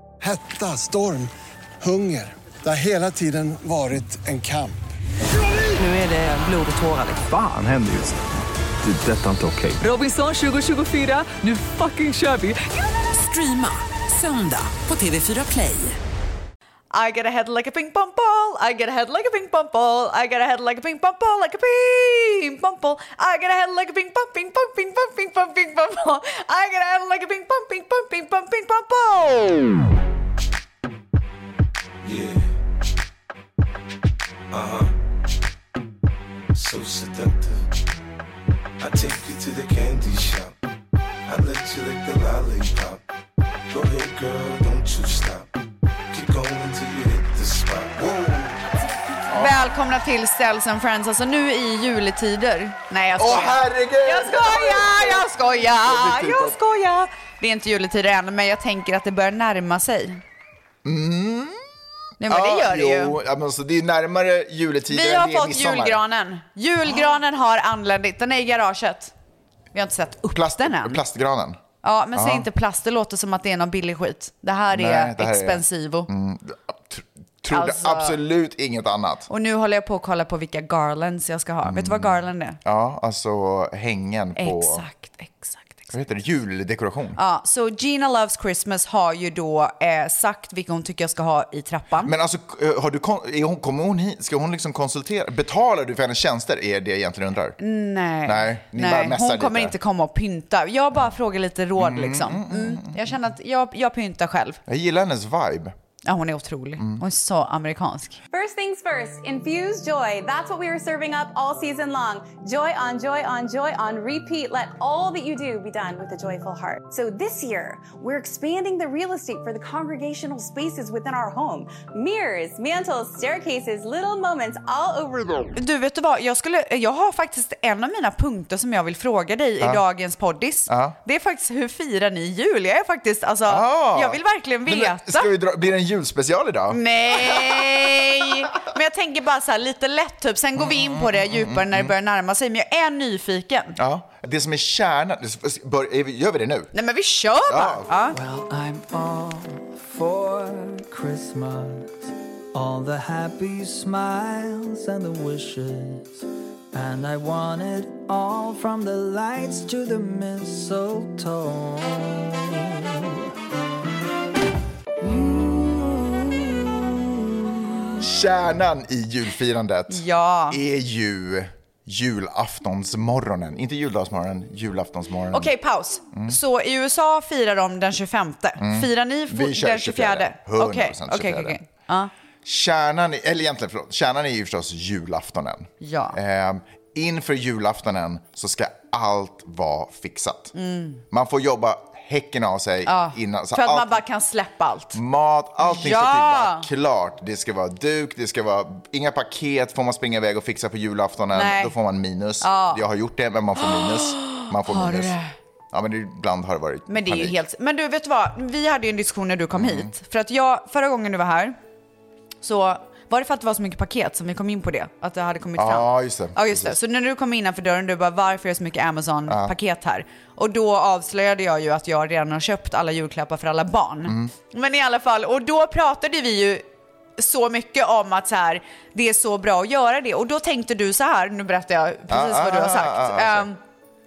Hetta, storm, hunger. Det har hela tiden varit en kamp. Nu är det blod och tårar. liksom. Fan händer just nu. Det. är Detta är inte okej. Robinson 2024, nu fucking kör vi! Streama söndag på TV4 Play. I get a head like a ping pong ball. I get a head like a ping pong ball. I get a head like a ping pong ball, like a ping pong ball. I get a head like a ping pong, ping pong, ping pong, ping pong, ping pong ball. I get a head like a ping pong, ping pong, ping pong, ping pong ball. Yeah. Uh huh. So seductive. I take you to the candy shop. I let you lick the lollipop. Go ahead, girl, don't you stop. Keep going till you hit the spot. Whoa. Välkomna till Cells and Friends, alltså nu i juletider. Nej jag Åh skojar. herregud! jag skojar, jag skojar, jag skojar. Det är inte juletider än, men jag tänker att det börjar närma sig. Nej men det gör det ju. Mm. Ah, Jo, ja, men alltså, det är närmare juletider Vi än har det är fått midsommar. julgranen. Julgranen har anländit. Den är i garaget. Vi har inte sett upp Plast, den än. plastgranen. Ja, men säg inte plast. Det låter som att det är någon billig skit. Det här Nej, är det här är- Mm. expensivo. Tr- Trodde Alltså- absolut inget annat. Och nu håller jag på att kolla på vilka garlands jag ska ha. Vet du vad garland är? Ja, alltså hängen Mm. på... Exakt, exakt, exakt. Vad heter det? Juldekoration. Ja, så Gina Loves Christmas har ju då eh, sagt vilka hon tycker jag ska ha i trappan. Men alltså, eh, har du, kon- är hon, kommer hon hit? Ska hon liksom konsultera? Betalar du för hennes tjänster? Är det jag egentligen undrar. Mm. Nej, Nej, ni bara mässar hon kommer lite. inte komma och pynta. Jag bara frågar lite råd liksom. Mm. Jag känner att jag, jag pyntar själv. Jag gillar hennes vibe. Ja, hon är otrolig. Mm. Hon är så amerikansk. First things first, infuse joy. That's what we were serving up all season long. Joy on joy on joy on repeat. Let all that you do be done with a joyful heart. So this year, we're expanding the real estate for the congregational spaces within our home. Mirrors, mantles, staircases, little moments all over the Du, vet du vad? Jag, skulle, jag har faktiskt en av mina punkter som jag vill fråga dig i dagens poddis. Det är faktiskt hur firar ni jul? Jag är faktiskt, alltså, Ah. jag vill verkligen Men, veta. Mm. men, Ska vi dra, blir det en julspecial idag? Nej! Men jag tänker bara så här lite lätt typ, sen går vi in på Mm, det djupare när det börjar närma sig. Men jag är nyfiken. Ja. Det som är kärnan, bör, är vi- gör vi det nu? Nej men vi kör bara! Ja. Ja. Well, I'm all for Christmas. All the happy smiles and the wishes. And I want it all from the lights to the mistletoe. Kärnan i julfirandet Ja. är ju julaftonsmorgonen. Inte juldagsmorgonen, julaftonsmorgonen. Okej, paus. Mm. Så i USA firar de den 25. Firar ni fo- Vi kör den 24? 100% Okej, okej, 24. okej. Ja. Kärnan, i- eller egentligen förlåt, kärnan är ju förstås julaftonen. Ja. Ehm, inför julaftonen så ska allt vara fixat. Man får jobba häcken av sig innan. Så Mm. För att man allt- bara kan släppa allt. Mat, allting Ja! ska typ vara klart. Det ska vara duk, det ska vara inga paket. Får man springa iväg och fixa på julaftonen, Nej. då får man minus. Jag har gjort det, men man får minus. Man får Har du minus. det? Ja, men det- ibland har det varit Men det är ju panik. Mm. helt... Men du, vet du vad? Vi hade ju en diskussion när du kom hit. För att jag, förra gången du var här, så var det för att det var så mycket paket som vi kom in på det? Att det hade kommit fram? Ja, just det. Ja, just det. Precis. Så när du kom innanför dörren, du bara varför är det så mycket Amazon-paket här? Och då avslöjade jag ju att jag redan har köpt alla julklappar för alla barn. Mm. Men i alla fall, och då pratade vi ju så mycket om att så här, det är så bra att göra det. Och då tänkte du så här, nu berättar jag precis Ah, vad du har ah, sagt. ah, ah, Ehm,